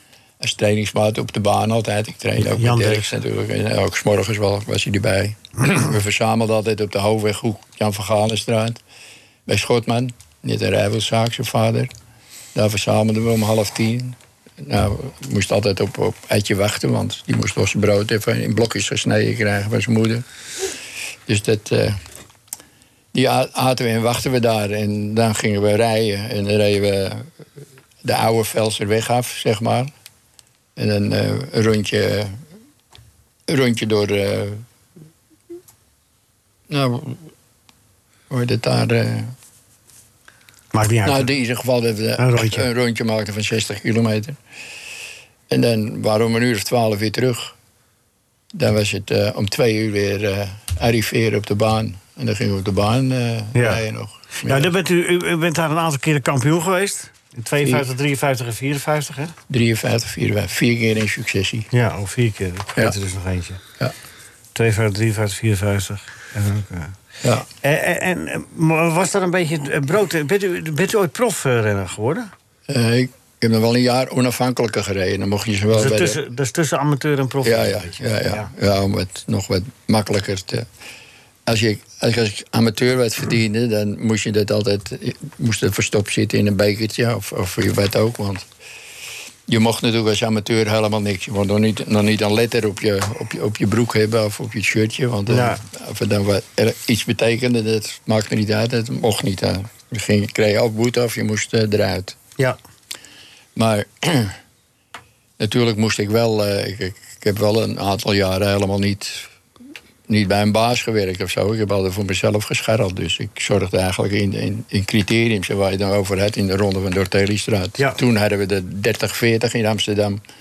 als trainingsmaat op de baan altijd. Ik trainde ook Jan met Derks. Derks natuurlijk. En eh, ook s'morgens wel was hij erbij. We verzamelden altijd op de Hoofdweghoek, Jan van Galenstraat. Bij Schotman, net een rijwelzaak, zijn vader. Daar verzamelden we om half tien. Nou, ik moest altijd op, op Eitje wachten, want die moest losse brood even in blokjes gesneden krijgen van zijn moeder. Dus dat, eh, die a- aten we en wachten we daar. En dan gingen we rijden. En dan reden we de oude Velser weg af, zeg maar. En dan eh, een rondje, een rondje door. eh, nou, hoe heet het daar? eh, Maakt niet uit. nou, in ieder geval dat we Een rondje. een rondje maakten van 60 kilometer. En dan waren we een uur of twaalf weer terug. Dan was het eh, om twee uur weer eh, arriveren op de baan. En dan gingen we op de baan eh Ja. Nou, rijden nog. ja, dan bent u, u u bent daar een aantal keren kampioen geweest. In 52, 53 en 54, hè? 53, 54, vier keer in successie. Ja, al vier keer. Ik weet er Ja. dus nog eentje. Ja. 52, 53, 54. En dan ook, eh. Ja. En, en- en, eh, maar was dat een beetje het brood? eh, Bent u, bent u ooit profrenner geworden? Eh, ik heb nog wel een jaar onafhankelijker gereden. Dan mocht je ze wel Dus bij de- tussen, dus tussen amateur en prof. Ja, ja, ja, ja. ja om het nog wat makkelijker te... Als, je, als, als ik amateur werd verdiende, dan moest je dat altijd... moest dat verstopt zitten in een bekertje of, of je wat ook. Want je mocht natuurlijk als amateur helemaal niks. Je mocht nog niet, nog niet een letter op je, op, je, op je broek hebben of op je shirtje. Want dan, Ja. of het dan wat, er iets betekende, dat maakte niet uit. Dat mocht niet aan. Je ging, kreeg al boete of je moest eh, eruit. Ja. Maar natuurlijk moest ik wel. eh, ik, ik, ik heb wel een aantal jaren helemaal niet, niet bij een baas gewerkt of zo. Ik heb altijd voor mezelf gescharreld. Dus ik zorgde eigenlijk in, in, in criteriums waar je het dan over had in de ronde van Dorteliestraat. Ja. Toen hadden we de 30-40 in Amsterdam.